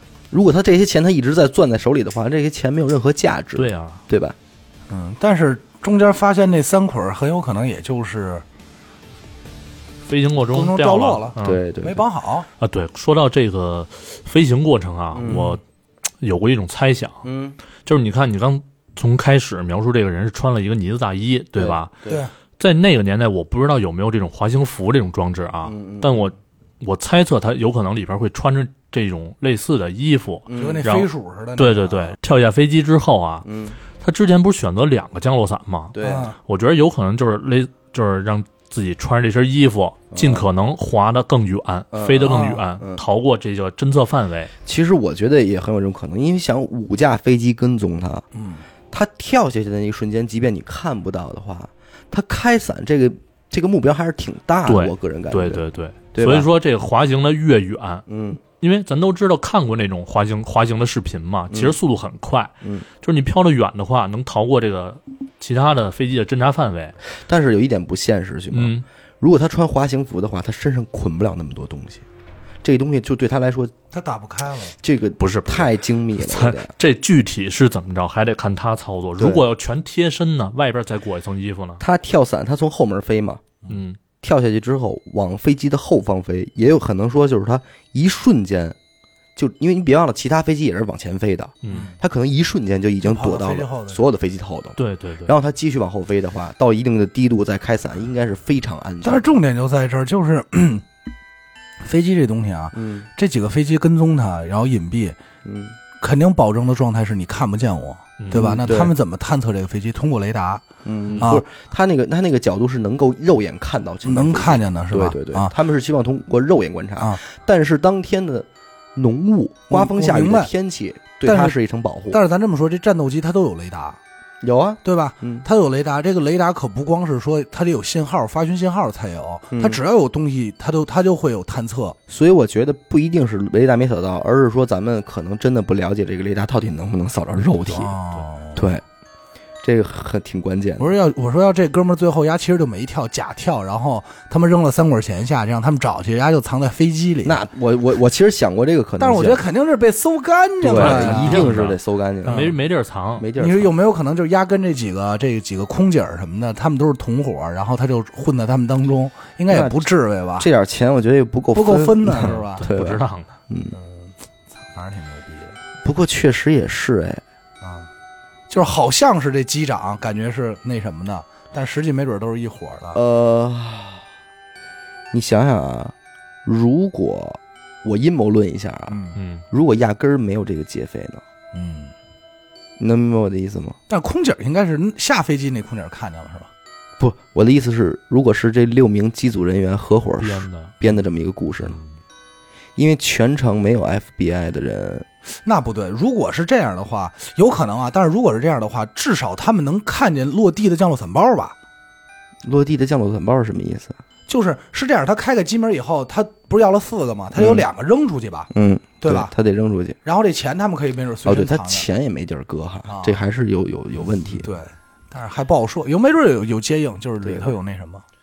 如果他这些钱他一直在攥在手里的话，这些钱没有任何价值，对啊，对吧？嗯，但是中间发现那三捆儿很有可能也就是飞行过空程中掉掉落了嗯对对，没绑好，啊，对，说到这个飞行过程啊，嗯我有过一种猜想，嗯，就是你看你刚从开始描述这个人是穿了一个呢子大衣，对吧？对对，在那个年代，我不知道有没有这种滑行服这种装置啊，嗯嗯但我我猜测他有可能里边会穿着这种类似的衣服。嗯就跟那然后飞鼠似的那个。对对对，跳下飞机之后啊，嗯，他之前不是选择两个降落伞吗？对，啊我觉得有可能就是类，就是让自己穿着这身衣服，尽可能滑得更远，嗯飞得更远，嗯嗯逃过这个侦测范围。其实我觉得也很有这种可能，因为想五架飞机跟踪他，嗯，他跳下去的那一瞬间，即便你看不到的话，他开伞这个这个目标还是挺大的，对我个人感觉，对对对，对吧所以说这个滑行的越远，嗯因为咱都知道看过那种滑行滑行的视频嘛，其实速度很快，嗯，就是你飘得远的话，能逃过这个其他的飞机的侦察范围。但是有一点不现实，兄弟们，嗯，如果他穿滑行服的话，他身上捆不了那么多东西，这东西就对他来说，他打不开了。这个不是不是太精 密了有咱点。这具体是怎么着，还得看他操作。对如果要全贴身呢，外边再裹一层衣服呢？他跳伞，他从后门飞嘛，嗯，跳下去之后往飞机的后方飞，也有可能说就是他一瞬间就，因为你别忘了，其他飞机也是往前飞的，嗯，他可能一瞬间就已经躲到跑到飞机后了头所有的飞机头头。对对对。然后他继续往后飞的话，到一定的低度再开伞，应该是非常安全。但是重点就在这儿，就是 咳飞机这东西啊，嗯这几个飞机跟踪他，然后隐蔽，嗯，肯定保证的状态是你看不见我，嗯对吧？嗯那对他们怎么探测这个飞机？通过雷达嗯，啊不是他那个他那个角度是能够肉眼看到，能看，见的是吧？对对对，啊他们是希望通过肉眼观察。啊！但是当天的浓雾、我刮风下我雨明的白天气对但是他是一层保护。但是咱这么说，这战斗机它都有雷达，有啊，对吧？嗯，它有雷达，这个雷达可不光是说它得有信号，发讯信号才有，嗯它只要有东西，它都它就会有探测。所以我觉得不一定是雷达没扫到，而是说咱们可能真的不了解这个雷达到底能不能扫着肉体。哦，对，这个很挺关键的我。说要我说要这哥们儿最后丫其实就没跳，假跳，然后他们扔了三管钱下去，让他们找去，丫就藏在飞机里。那我我我其实想过这个可能性，但是我觉得肯定是被搜干净了呀，对，一定是得搜干净那的，没没地儿藏，没地儿你说藏。有没有可能就是压跟这几个这几个空姐儿什么的，他们都是同伙，然后他就混在他们当中，应该也不至于吧？这点钱，我觉得也不够不够分分呢，是吧？对不吧值当的。嗯反正挺牛逼 不过确实也是哎，的啊，就是好像是这机长，感觉是那什么的，但实际没准都是一伙儿的。呃，你想想啊，如果我阴谋论一下啊，嗯嗯，如果压根儿没有这个劫匪呢，嗯，你能明白我的意思吗？但空姐儿应该是下飞机那空姐儿看见了是吧？不，我的意思是，如果是这六名机组人员合伙编的编的这么一个故事呢，嗯因为全程没有 FBI 的人，那不对，如果是这样的话，有可能啊。但是如果是这样的话，至少他们能看见落地的降落伞包吧？落地的降落伞包是什么意思？啊就是是这样，他开个机门以后，他不是要了四个吗？他有嗯两个扔出去吧，嗯，对对吧他得扔出去。然后这钱他们可以没准随哦，对，身他藏着。钱也没地儿搁哈啊，这还是有有有问题。对，但是还不好说，有没准有有接应，就是里头有那什么。